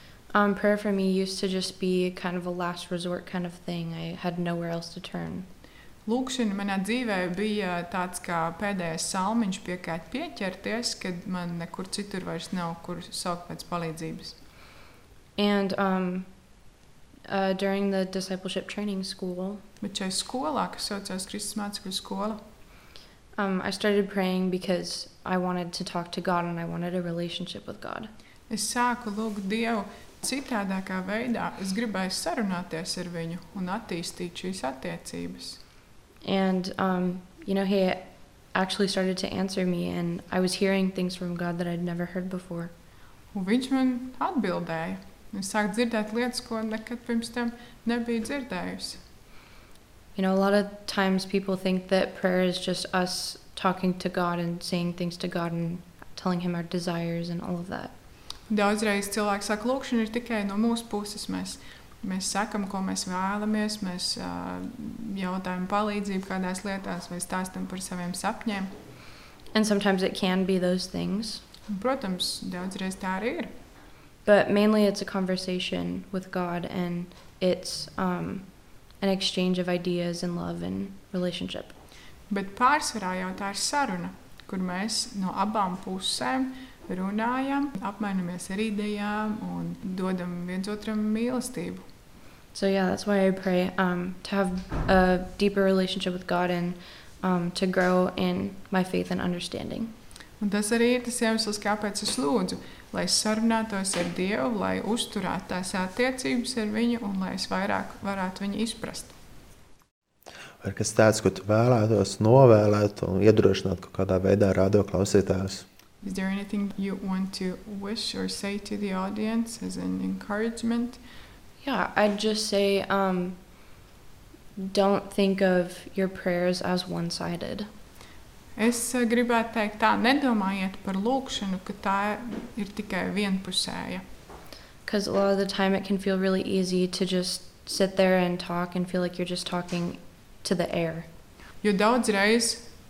Um, prayer for me used to just be kind of a last resort kind of thing. I had nowhere else to turn. Lūkšana manā dzīvē bija tāds kā pēdējais salmiņš, pie kā pieķerties, kad man nekur citur vairs nav, kur saukt pēc palīdzības. And um, uh, during the discipleship training school, Bet šai skolā, kas saucās Kristus mācekļu skola, um, I started praying because I wanted to talk to God and I wanted a relationship with God. es sāku lūgt Dievu citādākā veidā. Es gribēju sarunāties ar viņu un attīstīt šīs attiecības. And, um, you know, He actually started to answer me, and I was hearing things from God that I'd never heard before. Un viņš man atbildēja. Es sāku dzirdēt lietas, ko nekad pirms tam nebiju dzirdējusi. You know, a lot of times people think that prayer is just us talking to God and saying things to God and telling Him our desires and all of that. Daudzreiz cilvēks saka, lūkšana ir tikai no mūsu puses. Mēs, mēs sakām, ko mēs vēlamies, mēs ā, jautājam palīdzību kādās lietās, vai stāstam par saviem sapņiem. And sometimes it can be those things, Un, protams, daudzreiz tā arī ir. but mainly it's a conversation with God and it's um, an exchange of ideas and love and relationship. Bet pārsvarā jau tā ir saruna, kur mēs no abām pusēm runājam, apmainamies ar idejām un dodam viens otram mīlestību. So, yeah, that's why I pray um, to have a deeper relationship with God and um, to grow in my faith and understanding. Un tas arī ir tas iemesls, kāpēc es lūdzu, lai es sarunātos ar Dievu, lai uzturētu tās attiecības ar viņu un lai es vairāk varētu viņu izprast. Vai ir kas tāds, ko tu vēlētos, novēlēt un iedrošināt kaut kādā veidā radioklausītājus? Is there anything you want to wish or say to the audience as an encouragement? Yeah, I'd just say um, don't think of your prayers as one sided. Es eh, gribētu teikt, tā nedomājiet par lūkšanu, ka tā ir tikai vienpusēja. Because a lot of the time it can feel really easy to just sit there and talk and feel like you're just talking to the air. Jo daudz reizes